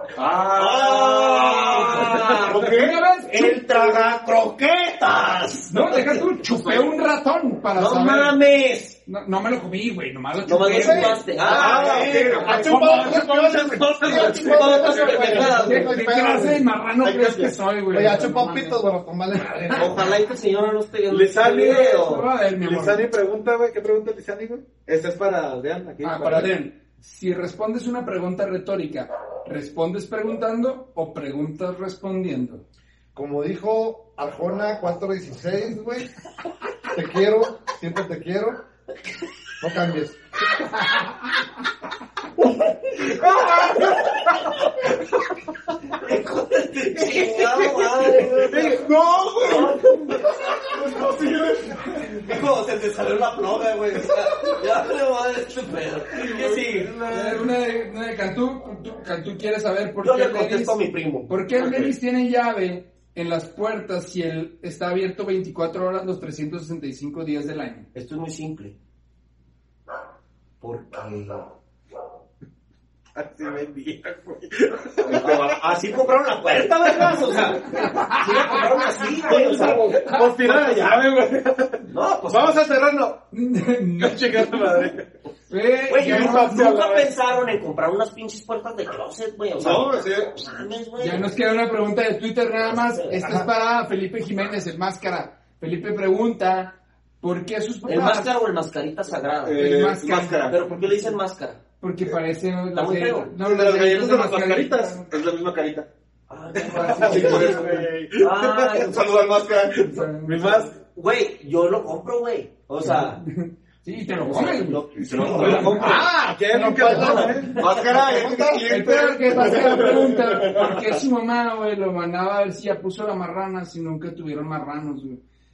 ¡Ah! ¿Por qué? Una vez ¡El traga croquetas! No, deja tú, chupé un ratón para ¡No saber. mames! No, no me lo comí, güey, nomás lo No chupé. mames, güey. chupaste. ¡Ah! Ha chupado muchas cosas, güey. Sí, ha chupado muchas pendejadas, ¿Qué, güey. qué clase de marrano Ay, crees que gracias. soy, güey? Oye, ha No chupado mames. pitos, güey, con madre madre. Ojalá y que señora no esté viendo este Lizani, video. A ver, mi amor. Lizani pregunta, güey, ¿qué pregunta Lizani, güey? Este es para Dean, aquí. Ah, para Adrián. Si respondes una pregunta retórica, ¿respondes preguntando o preguntas respondiendo? Como dijo Arjona 416, güey. Te quiero, siempre te quiero. No cambies. Chingado, madre, güey. ¡No, güey! Hijo, se te salió la ploga, güey. O sea, Ya le va a este pedo. ¿Qué sigue? Eh, Una de, una de Cantú, Cantú- Cantú quiere saber por Yo qué le contesto a Lenis- mi primo. ¿Por qué el Lenis tiene llave en las puertas si él está abierto 24 horas los 365 días del año? Esto es muy simple. Porque. Así vendía, güey. Así compraron la puerta, ¿verdad? O sea, sí la compraron así, güey. O sea, Pues tira la llave, güey. no, pues. Vamos a cerrarlo. No, Chinga tu madre. eh, Güey, ya, nunca, no, pasé a la nunca vez. pensaron en comprar unas pinches puertas de closet, güey. O sea, No, sí. mames, güey. ya nos queda una pregunta de Twitter nada más. Esta Ajá. es para Felipe Jiménez, el máscara. Felipe pregunta, ¿por qué sus papás? ¿El máscara o el mascarita sagrada? Eh, máscara. máscara. ¿Pero por qué le dicen máscara? Porque parece... Está muy feo. No, Las galletas de las mascaritas. mascaritas es la misma carita. Ay, Ah, Sí, por pues, eso. Ay, Saludos al máscara. Mi más. Güey, yo lo compro, güey. O sea, Sí, te lo comes. lo- No, la compra. ¡Ah! ¿Qué? No Máscara, pasa. Máscara, es un El cliente. peor que pasé la pregunta, ¿por qué su mamá, güey, lo mandaba a ver si ya puso la marrana si nunca tuvieron marranos, güey?